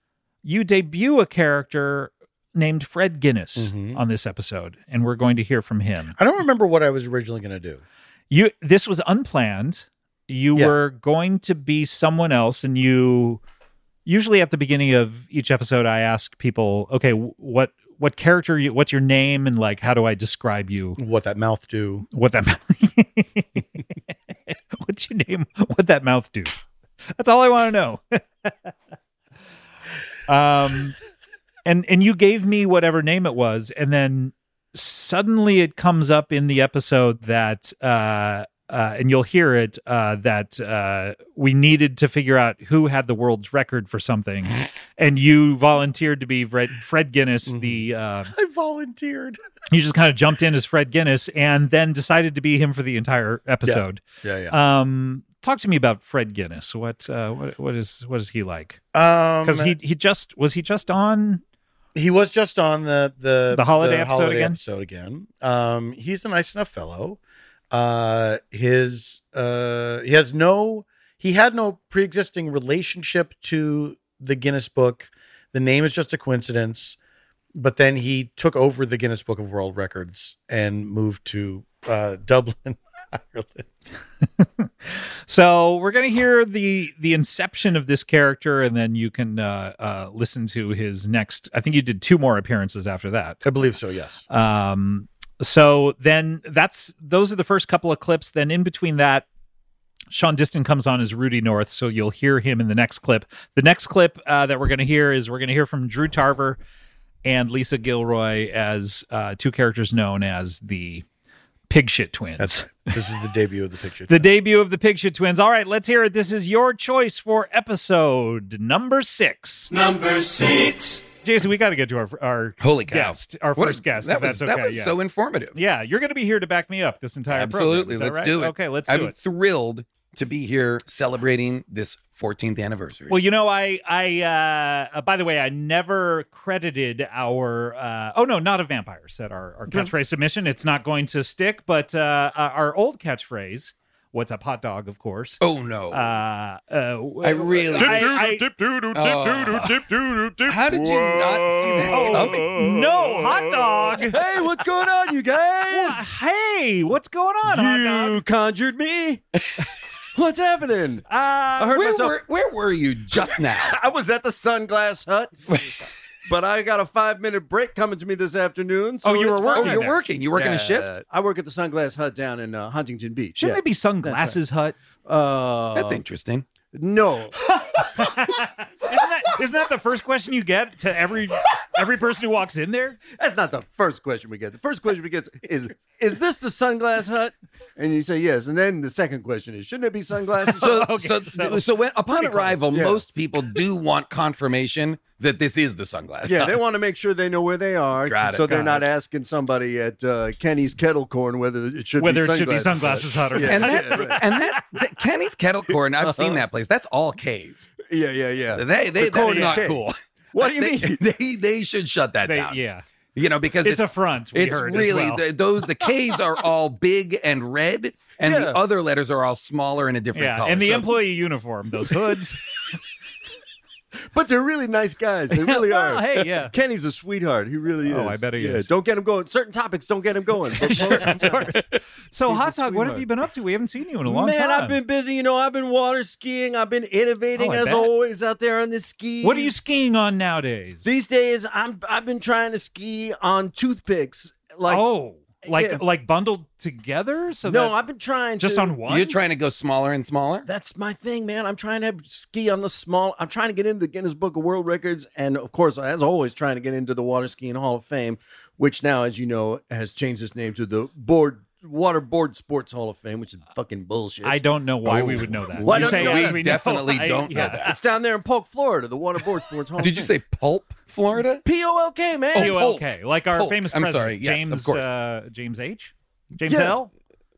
You debut a character named Fred Guinness Mhm. on this episode, and we're going to hear from him. I don't remember what I was originally going to do. You this was unplanned. You Yeah. were going to be someone else, and you usually at the beginning of each episode, I ask people, okay, wh- what what character you, what's your name, and like how do I describe you? What that mouth do? What that mou- what's your name? What that mouth do? That's all I want to know. um, and and you gave me whatever name it was, and then suddenly it comes up in the episode that uh, uh, and you'll hear it uh, that uh, we needed to figure out who had the world's record for something, and you volunteered to be Fred, Fred Guinness, the uh, I volunteered. you just kind of jumped in as Fred Guinness and then decided to be him for the entire episode. Yeah, yeah. Um, talk to me about Fred Guinness. What uh, what what is what is he like? Um, Because he he just was he just on he was just on the the, The holiday episode holiday again? episode again. Um, he's a nice enough fellow. Uh, his uh, he has no he had no pre existing relationship to the Guinness Book. The name is just a coincidence. But then he took over the Guinness Book of World Records and moved to uh, Dublin, Ireland. So we're gonna hear the the inception of this character, and then you can uh, uh, listen to his next. I think you did two more appearances after that. I believe so, yes. Um, so then that's those are the first couple of clips. Then in between that, Sean Diston comes on as Rudy North, so you'll hear him in the next clip. The next clip uh, that we're going to hear is we're going to hear from Drew Tarver and Lisa Gilroy as uh, two characters known as the Pig Shit Twins. That's right. This is the debut of the picture. the debut of the Pig Shit Twins. All right, let's hear it. This is your choice for episode number six. Number six. Jason, we got to get to our our Holy cow. guest, our What a- first guest. that if was- that's that okay. was yeah. so informative. Yeah, you're going to be here to back me up this entire Absolutely. program. Let's Is that right? do it. Okay, let's I'm do it. thrilled to be here celebrating this 14th anniversary. Well, you know, I, I, uh, uh, by the way, I never credited our, uh, oh no, not a vampire said our, our catchphrase submission. It's not going to stick, but, uh, uh, our old catchphrase, what's up hot dog, of course. Oh no. Uh, uh, I really- Dip, doo, dip, doo, doo, Oh. dip, doo, doo, dip, doo, doo, dip. How did you not see that coming? Oh, no hot dog. Hey, what's going on, you guys? hey, what's going on? hot dog? You conjured me. What's happening? Uh, I heard Where myself. were, where were you just now? I was at the Sunglass Hut, but I got a five-minute break coming to me this afternoon. So Oh, you it's were working oh, fine. you're there. working. You're working a shift? I work at the Sunglass Hut down in uh, Huntington Beach. Shouldn't yeah. it be sunglasses hut? Uh, That's interesting. No, Isn't that, isn't that the first question you get to every every person who walks in there? that's not the first question we get. The first question we get is, "Is this the Sunglass Hut?" And you say yes. And then the second question is, "Shouldn't it be sunglasses?" So, Okay, so, so- so, when, upon Pretty arrival, Yeah. most people do want confirmation that this is the sunglass. Yeah, they want to make sure they know where they are, Got it, so they're got not asking somebody at uh, Kenny's Kettle Corn whether it should Whether be it should be sunglasses hut or Yeah. not. and Yeah, Uh-huh. that's and that, that Kenny's kettle corn. I've seen that place. That's all K's. Yeah, yeah, yeah. They they corn that's is not K. cool. What do you They- mean? They they should shut that They- down. yeah, You know because it's it's a front. We it's heard as really well. the, those the K's are all big and red, and Yeah. the other letters are all smaller and a different yeah, color. and the So- employee uniform, those hoods. But they're really nice guys. They really are. Well, Oh, hey, yeah. Kenny's a sweetheart. He really is. Oh, I bet he yeah, is. Don't get him going. Certain topics don't get him going. But most of the time- So, He's a Hot Dog, what have sweetheart. you been up to? We haven't seen you in a long Man, time. I've been busy. You know, I've been water skiing. I've been innovating Oh, I as bet. always out there on the skis. What are you skiing on nowadays? These days, I'm I've been trying to ski on toothpicks. Like oh, like Yeah. like bundled together? So no, that- I've been trying just to, on one. You're trying to go smaller and smaller. That's my thing, man. I'm trying to ski on the small. I'm trying to get into the Guinness Book of World Records, and of course, as always, trying to get into the Water Skiing Hall of Fame, which now, as you know, has changed its name to the Board Water Board Sports Hall of Fame, which is fucking bullshit. I don't know why Oh. we would know that. Why You don't say you know as that? we We definitely I- don't know yeah. that. it's down there in Polk, Florida, the Water Board Sports Hall. of Did you Fame. say pulp, Florida? P O L K, man? Oh, Polk. POLK, like our Polk. famous I'm sorry. president, Yes, James, of course. Uh, James H. James Yeah. L.